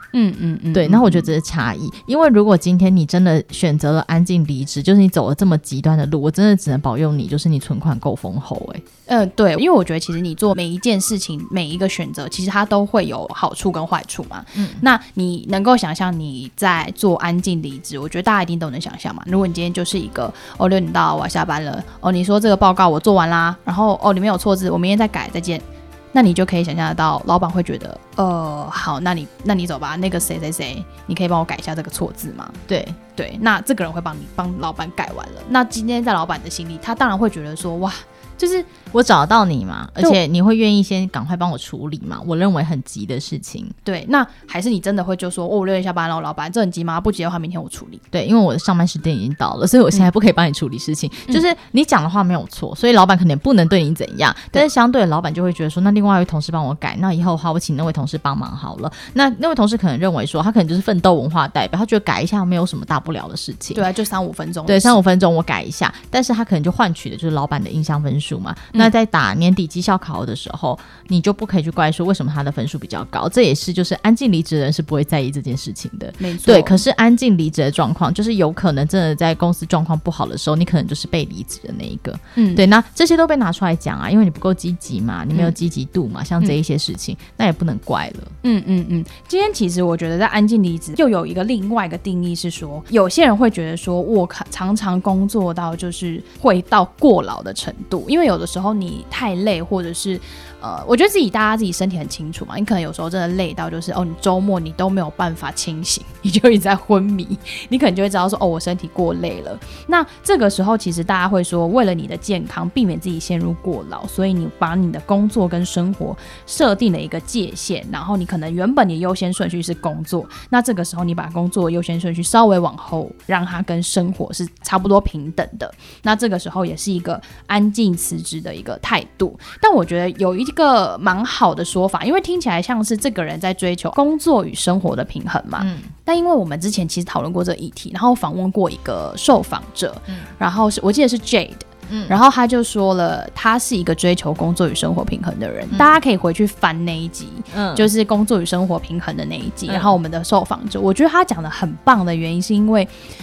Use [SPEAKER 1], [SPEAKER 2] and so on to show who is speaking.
[SPEAKER 1] 嗯嗯嗯，对，那我觉得这是差异，因为如果今天你真的选择了安静离职，就是你走了这么极端的路，我真的只能保佑你，就是你存款够丰厚哎。
[SPEAKER 2] 嗯、呃，对，因为我觉得其实你做每一件事情，每一个选择，其实它都会有好处跟坏处嘛。嗯，那你能够想象你在做安静离职，我觉得大家一定都能想象嘛。如果你今天就是一个哦六点到我要下班了，哦你说这个报告我做完啦，然后哦里面有错字，我明天再改，再见。那你就可以想象得到，老板会觉得，呃，好，那你那你走吧，那个谁谁谁，你可以帮我改一下这个错字吗？
[SPEAKER 1] 对
[SPEAKER 2] 对，那这个人会帮你帮老板改完了。那今天在老板的心里，他当然会觉得说，哇。就是
[SPEAKER 1] 我找到你嘛，而且你会愿意先赶快帮我处理嘛？我认为很急的事情。
[SPEAKER 2] 对，那还是你真的会就说，哦，我六点下班了，老板，这很急吗？不急的话，明天我处理。
[SPEAKER 1] 对，因为我的上班时间已经到了，所以我现在不可以帮你处理事情。嗯、就是你讲的话没有错，所以老板可能不能对你怎样。但是相对的，老板就会觉得说，那另外一位同事帮我改，那以后的话，我请那位同事帮忙好了。那那位同事可能认为说，他可能就是奋斗文化代表，他觉得改一下没有什么大不了的事情。
[SPEAKER 2] 对啊，就三五分钟。
[SPEAKER 1] 对，三五分钟我改一下，但是他可能就换取的就是老板的印象分数嘛。嗯、那在打年底绩效考核的时候，你就不可以去怪说为什么他的分数比较高，这也是就是安静离职的人是不会在意这件事情的。
[SPEAKER 2] 没错，
[SPEAKER 1] 对。可是安静离职的状况，就是有可能真的在公司状况不好的时候，你可能就是被离职的那一个。嗯，对。那这些都被拿出来讲啊，因为你不够积极嘛，你没有积极度嘛，嗯、像这一些事情，嗯、那也不能怪了。
[SPEAKER 2] 嗯嗯嗯。今天其实我觉得在安静离职又有一个另外一个定义是说，有些人会觉得说，我常常工作到就是会到过劳的程度，因为因为有的时候你太累，或者是。呃，我觉得自己大家自己身体很清楚嘛，你可能有时候真的累到就是哦，你周末你都没有办法清醒，你就一直在昏迷，你可能就会知道说哦，我身体过累了。那这个时候其实大家会说，为了你的健康，避免自己陷入过劳，所以你把你的工作跟生活设定了一个界限，然后你可能原本你优先顺序是工作，那这个时候你把工作优先顺序稍微往后，让它跟生活是差不多平等的，那这个时候也是一个安静辞职的一个态度。但我觉得有一。一个蛮好的说法，因为听起来像是这个人在追求工作与生活的平衡嘛。嗯。但因为我们之前其实讨论过这个议题，然后访问过一个受访者，嗯，然后是我记得是 Jade，嗯，然后他就说了，他是一个追求工作与生活平衡的人。嗯。大家可以回去翻那一集，嗯，就是工作与生活平衡的那一集。嗯。然后我们的受访者，我觉得他讲的很棒的原因是因为。